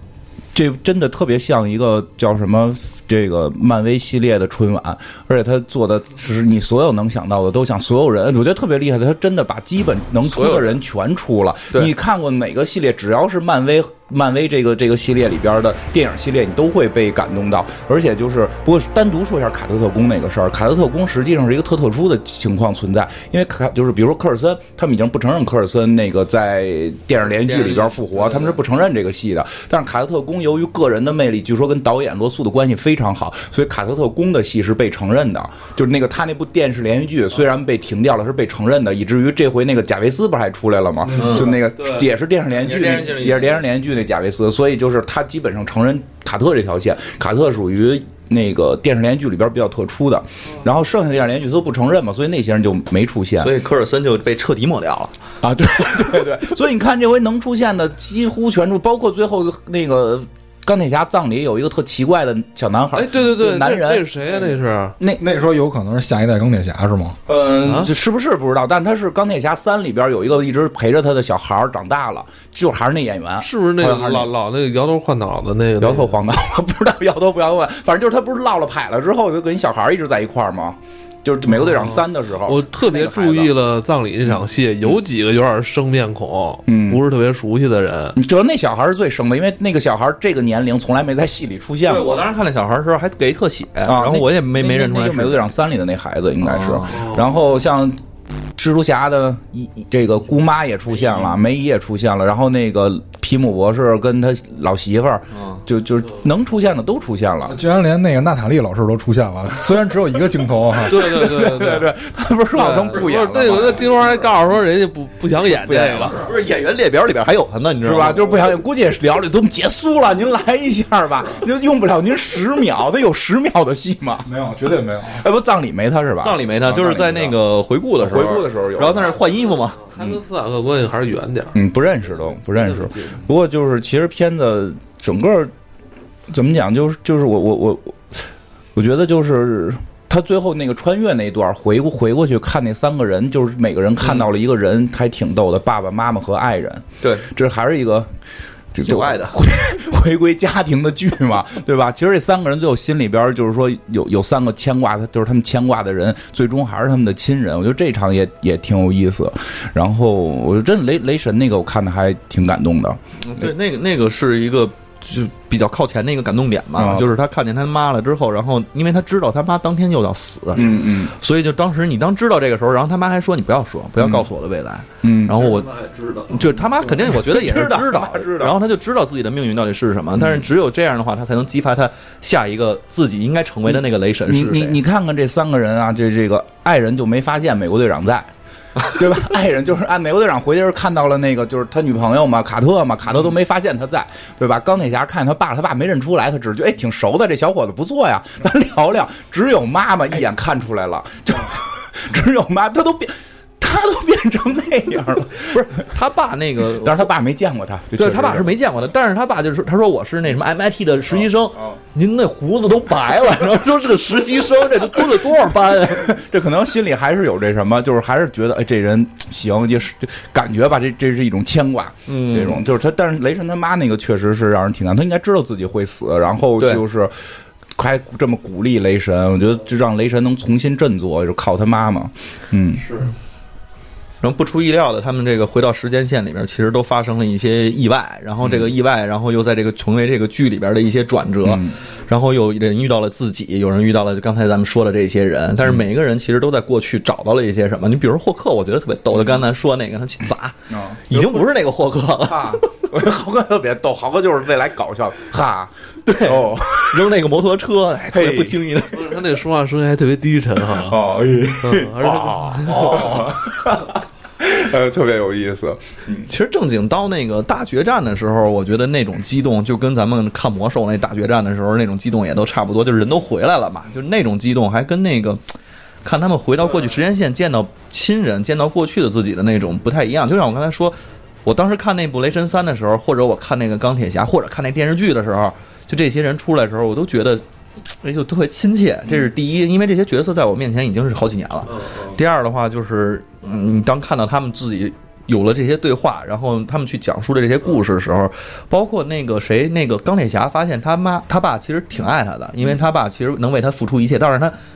这真的特别像一个叫什么这个漫威系列的春晚，而且他做的是你所有能想到的都想所有人，我觉得特别厉害的，他真的把基本能出所有的人人全出了。对你看过哪个系列？只要是漫威。漫威这个这个系列里边的电影系列，你都会被感动到，而且就是不过单独说一下卡特特工那个事儿，卡特特工实际上是一个特特殊的情况存在，因为卡就是比如说科尔森，他们已经不承认科尔森那个在电视连续剧里边复活，他们是不承认这个戏的。但是卡特特工由于个人的魅力，据说跟导演罗素的关系非常好，所以卡特特工的戏是被承认的。就是那个他那部电视连续剧虽然被停掉了，是被承认的，以至于这回那个贾维斯不是还出来了吗？就那个对也是电视连续剧那，嗯也是电视剧里也是连着连续剧那贾维斯，所以就是他基本上承认卡特这条线，卡特属于那个电视连续剧里边比较特殊的，然后剩下的电视连续剧都不承认嘛，所以那些人就没出现。所以科尔森就被彻底抹掉了。啊，对对对，所以你看这回能出现的几乎全出，包括最后那个钢铁侠葬礼有一个特奇怪的小男孩，哎，对对就对，是那那男是人，嗯谁呀？那是那那时候有可能是下一代钢铁侠是吗？嗯、啊这是不是不知道，但他是钢铁侠三里边有一个一直陪着他的小孩儿长大了，就还是那演员，是不是那好个像还是老老那个摇头换脑的那个？摇头晃脑，我不知道摇头不摇头，反正就是他不是落了牌了之后，就跟小孩儿一直在一块儿吗？就是美国队长三的时候，我特别注意了葬礼这场戏，有几个有点生面孔，嗯不是特别熟悉的人。。你知道那小孩儿是最生的，因为那个小孩儿这个年龄从来没在戏里出现对，过。我当时看那小孩的时候还给特写，啊，然后我也没那没认出那来就是美国队长三里的那孩子应该是哦。然后像蜘蛛侠的一这个姑妈也出现嗯了，梅姨也出现了，然后那个皮姆博士跟他老媳妇儿嗯，就就是能出现的都出现了。居然连那个娜塔莉老师都出现了，虽然只有一个镜头啊哈对对对对 对对对，他不是说好像不演了吗那有的金花还告诉说人家不不想演不这个演了。不是演员列表里边还有他呢，你知是道吧？吗？就是不想，估计也是聊了，都结束了，您来一下吧，就用不了您十秒，他有十秒的戏吗？没有，绝对没有。哎，不葬礼没他是吧？葬礼没啊呢，就是在葬礼那没他个回顾的时候，回顾的时候有然后在那换衣服嘛，他跟斯塔克关系还是远点儿。嗯，不认识都不认识不记得。不过就是其实片子整个怎么讲，就是就是我我我我觉得就是。他最后那个穿越那一段，回过回过去看那三个人，就是每个人看到了一个人，还挺逗的，爸爸妈妈和爱人。对，这还是一个就有爱的回回归家庭的剧嘛， 对吧？其实这三个人最后心里边儿就是说有有三个牵挂，就是他们牵挂的人，最终还是他们的亲人。我觉得这场也也挺有意思。然后我觉得真的雷雷神那个我看的还挺感动的，对，那个那个是一个。就比较靠前的一个感动点嘛，啊就是他看见他妈了之后，然后因为他知道他妈当天就要死，嗯嗯所以就当时你当知道这个时候，然后他妈还说你不要说，不要告诉我的未来。嗯，然后我他也知道，就他妈肯定，我觉得也是 知道知他道妈，知道嗯然后他就知道自己的命运到底是什么。但是只有这样的话，他才能激发他下一个自己应该成为的那个雷神你是你谁。你看看这三个人啊，这这个爱人就没发现美国队长在。对吧？ 爱人就是啊，美国队长回去时候看到了那个，就是他女朋友嘛，卡特嘛，卡特都没发现他在，对吧？钢铁侠看他爸，他爸没认出来，他只是觉得哎挺熟的，这小伙子不错呀，咱聊聊。只有妈妈一眼看出来了，就只有妈，他都变，他都变成那样了。 不是他爸那个， 但是他爸没见过他，就对确实他爸是没见过的，但是他爸就是他说我是那什么 MIT 的实习哦生，您那胡子都白了， 然后说是个实习生，这都蹲了多少班啊？这可能心里还是有这什么，就是还是觉得哎，这人行，就是就感觉吧，这这是一种牵挂，嗯这种就是他。但是雷神他妈那个确实是让人挺难，他应该知道自己会死，然后对就是还这么鼓励雷神，我觉得这让雷神能重新振作，就是靠他妈妈。嗯，然后不出意料的，他们这个回到时间线里边，其实都发生了一些意外，然后这个意外，然后又在这个成为这个剧里边的一些转折，然后有人遇到了自己，有人遇到了刚才咱们说的这些人，但是每一个人其实都在过去找到了一些什么。你比如说霍克，我觉得特别逗的，刚才说那个他去砸， 已经不是那个霍克了，哈，我觉得豪哥特别逗，豪哥就是未来搞笑，哈，对哦扔那个摩托车，哎，特别不经意的。不是他那说话声音还特别低沉哈，哦，哎 嗯，而且他哦哦， 呃，特别有意思，其实正经到那个大决战的时候，我觉得那种激动就跟咱们看魔兽那大决战的时候那种激动也都差不多，就是人都回来了嘛，就是那种激动还跟那个看他们回到过去时间线见到亲人、见到过去的自己的那种不太一样。就像我刚才说，我当时看那部《雷神三》的时候，或者我看那个钢铁侠，或者看那电视剧的时候，就这些人出来的时候，我都觉得。哎，就特别亲切，这是第一，因为这些角色在我面前已经是好几年了。第二的话就是，嗯，你当看到他们自己有了这些对话，然后他们去讲述的这些故事的时候，包括那个谁，那个钢铁侠发现他妈他爸其实挺爱他的，因为他爸其实能为他付出一切，但是他